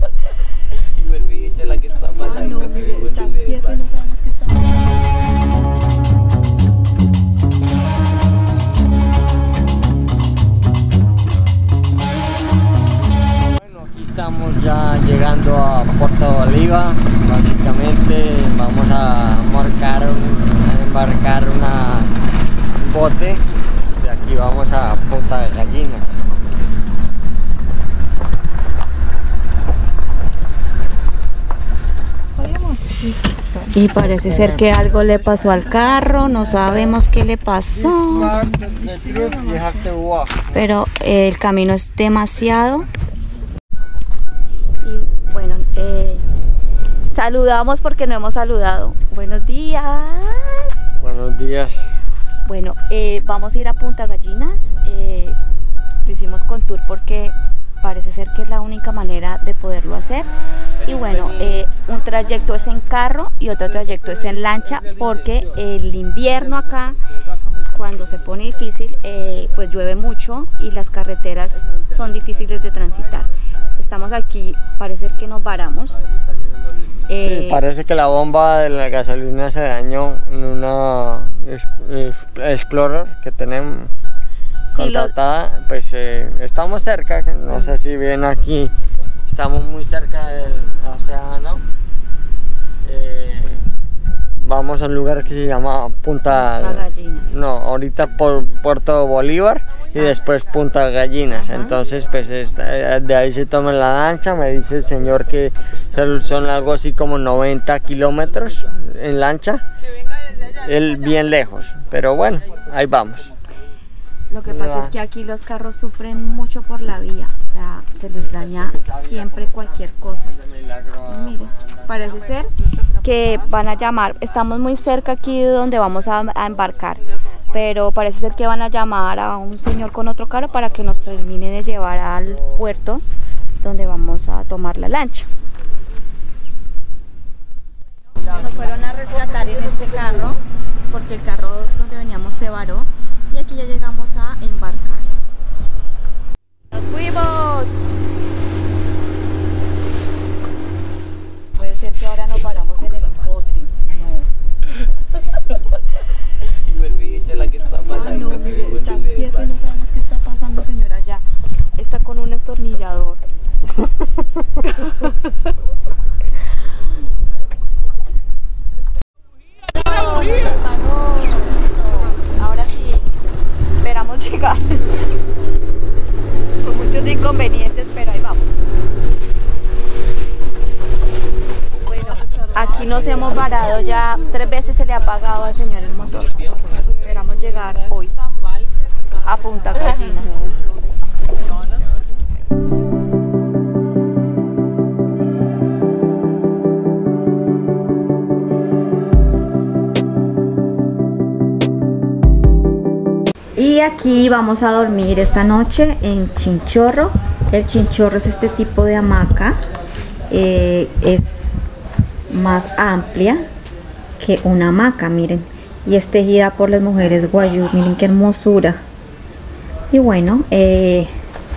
Bueno, aquí estamos ya llegando a Puerto Bolívar. Básicamente vamos a marcar un- embarcar un bote. De aquí vamos a Punta de Gallinas. Y parece ser que algo le pasó al carro, no sabemos qué le pasó, pero el camino es demasiado. Y bueno, eh, saludamos porque no hemos saludado. Buenos días. Buenos días. Bueno, eh, vamos a ir a Punta Gallinas. eh, lo hicimos con tour porque parece ser que es la única manera de poderlo hacer. Y bueno, eh, un trayecto es en carro y otro trayecto es en lancha porque el invierno acá, cuando se pone difícil, eh, pues llueve mucho y las carreteras son difíciles de transitar. Estamos aquí, parece que nos varamos. Sí, Eh, parece que la bomba de la gasolina se dañó en una Explorer que tenemos Sí, lo- contratada. Pues eh, estamos cerca, no sé si ven aquí, estamos muy cerca del océano. Eh, vamos a un lugar que se llama Punta, Gallinas. No, ahorita por Puerto Bolívar y después Punta Gallinas. Ajá. Entonces, pues esta- de ahí se toma la lancha. Me dice el señor que son- son algo así como 90 kilómetros en lancha. El bien lejos, pero bueno, ahí vamos. Lo que pasa es que aquí los carros sufren mucho por la vía, o sea, se les daña siempre cualquier cosa. Y mire, parece ser que van a llamar, estamos muy cerca aquí de donde vamos a, a embarcar, pero parece ser que van a llamar a un señor con otro carro para que nos termine de llevar al puerto donde vamos a tomar la lancha. Nos fueron a rescatar en este carro porque el carro donde veníamos se varó y aquí ya llegamos a embarcar. ¡Nos fuimos! Puede ser que ahora nos paramos en el bote. No. Y vuelve y echa la que está Ah, pasando. no, mire, está quieto y no sabemos qué está pasando, señora. Ya está con un estornillador. No, no nos paró, listo. Ahora sí, esperamos llegar. Con muchos inconvenientes, pero ahí vamos. Bueno, aquí nos hemos varado ya tres veces se le ha apagado al señor el motor. Esperamos llegar hoy a Punta Gallinas. Y aquí vamos a dormir esta noche en Chinchorro. El chinchorro es este tipo de hamaca. eh, es más amplia que una hamaca, miren. Y es tejida por las mujeres guayú. Miren qué hermosura. Y bueno, eh,